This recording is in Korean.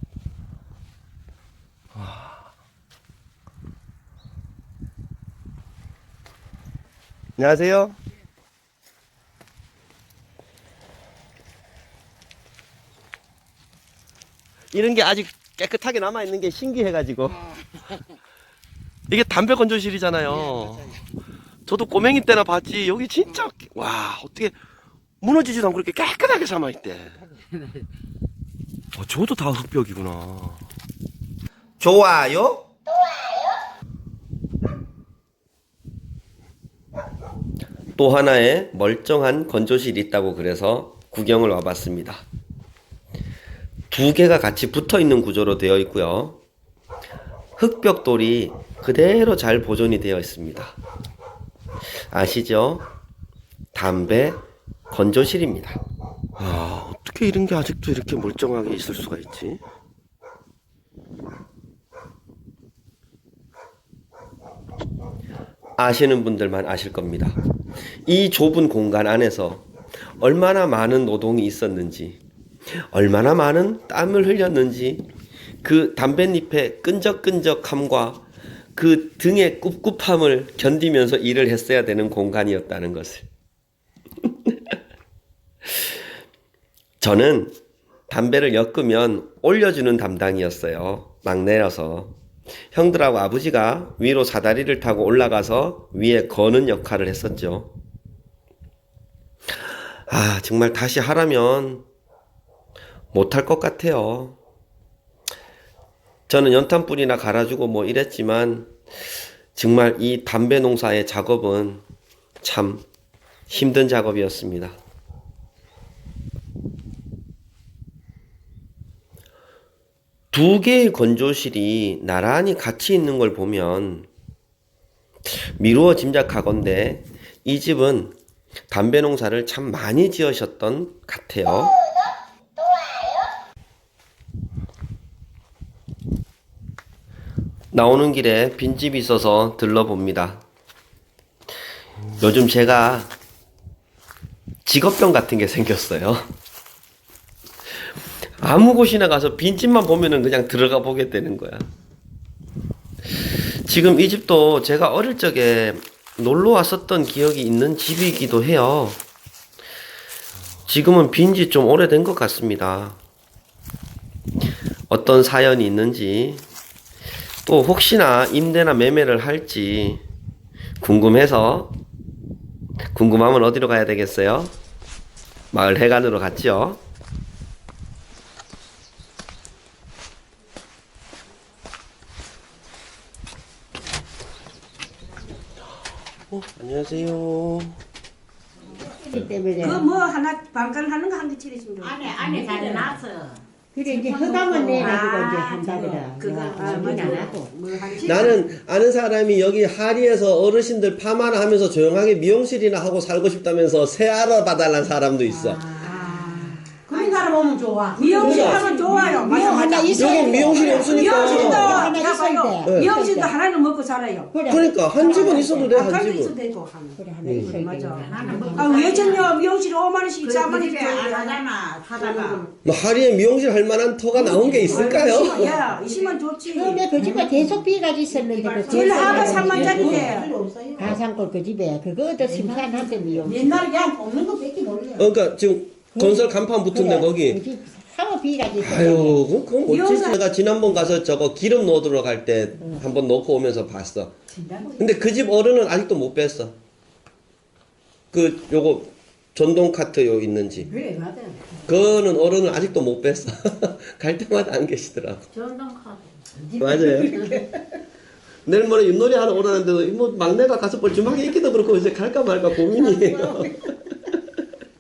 와. 안녕하세요. 이런 게 아직 깨끗하게 남아 있는 게 신기해가지고. 이게 담배 건조실이잖아요. 저도 꼬맹이 때나 봤지. 여기 진짜, 와, 어떻게 무너지지도 않고 이렇게 깨끗하게 삼아있대. 어, 저도 다 흙벽이구나. 좋아요? 또 하나의 멀쩡한 건조실이 있다고 그래서 구경을 와봤습니다. 두 개가 같이 붙어 있는 구조로 되어 있고요. 흙벽돌이 그대로 잘 보존이 되어 있습니다. 아시죠? 담배 건조실입니다. 아, 어떻게 이런 게 아직도 이렇게 멀쩡하게 있을 수가 있지? 아시는 분들만 아실 겁니다. 이 좁은 공간 안에서 얼마나 많은 노동이 있었는지, 얼마나 많은 땀을 흘렸는지, 그 담뱃잎의 끈적끈적함과 그 등의 꿉꿉함을 견디면서 일을 했어야 되는 공간이었다는 것을. 저는 담배를 엮으면 올려주는 담당이었어요. 막내라서. 형들하고 아버지가 위로 사다리를 타고 올라가서 위에 거는 역할을 했었죠. 아, 정말 다시 하라면 못할 것 같아요. 저는 연탄불이나 갈아주고 뭐 이랬지만 정말 이 담배 농사의 작업은 참 힘든 작업이었습니다. 두 개의 건조실이 나란히 같이 있는 걸 보면 미루어 짐작하건대 이 집은 담배 농사를 참 많이 지으셨던 같아요. 나오는 길에 빈집이 있어서 들러봅니다. 요즘 제가 직업병 같은 게 생겼어요. 아무 곳이나 가서 빈집만 보면은 그냥 들어가 보게 되는 거야. 지금 이 집도 제가 어릴 적에 놀러 왔었던 기억이 있는 집이기도 해요. 지금은 빈지 좀 오래된 것 같습니다. 어떤 사연이 있는지 또 혹시나 임대나 매매를 할지 궁금해서 궁금하면 어디로 가야 되겠어요? 마을 해관으로 갔죠. 어, 안녕하세요. 때문에 그 뭐 하나 방간 하는 거 한 개 치르시면 돼요. 안에 안에 잘 놨어. 그래 이제 허가만 내가지고 이제 아, 한다더라. 그거 아, 아, 뭐냐. 뭐냐. 뭐한 치. 나는 아는 사람이 여기 하리에서 어르신들 파마를 하면서 조용하게 미용실이나 하고 살고 싶다면서 새 알아봐달라는 사람도 있어. 그런 사람 오면 좋아. 미용실 그러니까. 하면 좋아요. 미용 하나 맞아. 있어야 여기 돼. 미용실이 없으니까. 미용실도 봐요. 돼. 미용실도 네. 하나는 먹고 살아요. 그래. 그러니까 한 집은 있어도 돼, 한 아까도 집은. 있어도 되고 하면. 그래 하나 있어야 맞아. 돼. 나는 뭐아 왜전요 미용실 5만 원씩 4만 그 원씩 집에 안 줘야 하잖아. 사다가. 뭐 하리에 미용실 할 만한 터가 나온 게 있을까요? 야, 이시면 좋지. 처음에 그 집에 대속 비가 있었는데 그 제일 하가 대속 3만짜리인데. 가상골 그 집에 그거도 심판한테 미용. 옛날에 그냥 없는 거 뺏기. 어, 그러니까 지금 건설 간판 붙은데 거기. 그 비가 있었는데. 아유, 그건, 그건 멋지지. 미용사- 내가 지난번 가서 저거 기름 넣어두러 갈때 한번 넣고 오면서 봤어. 근데 그 집 어른은 아직도 못 뺐어. 그, 요거, 전동 카트 요 있는지. 그래 맞아. 그거는 어른은 아직도 못 뺐어. 갈 때마다 안 계시더라고. 전동 카드. 맞아요. 내일 모레 윷놀이 하러 오라는데도 뭐 막내가 가서 뻘쭘하게 있기도 그렇고 이제 갈까 말까 고민이에요.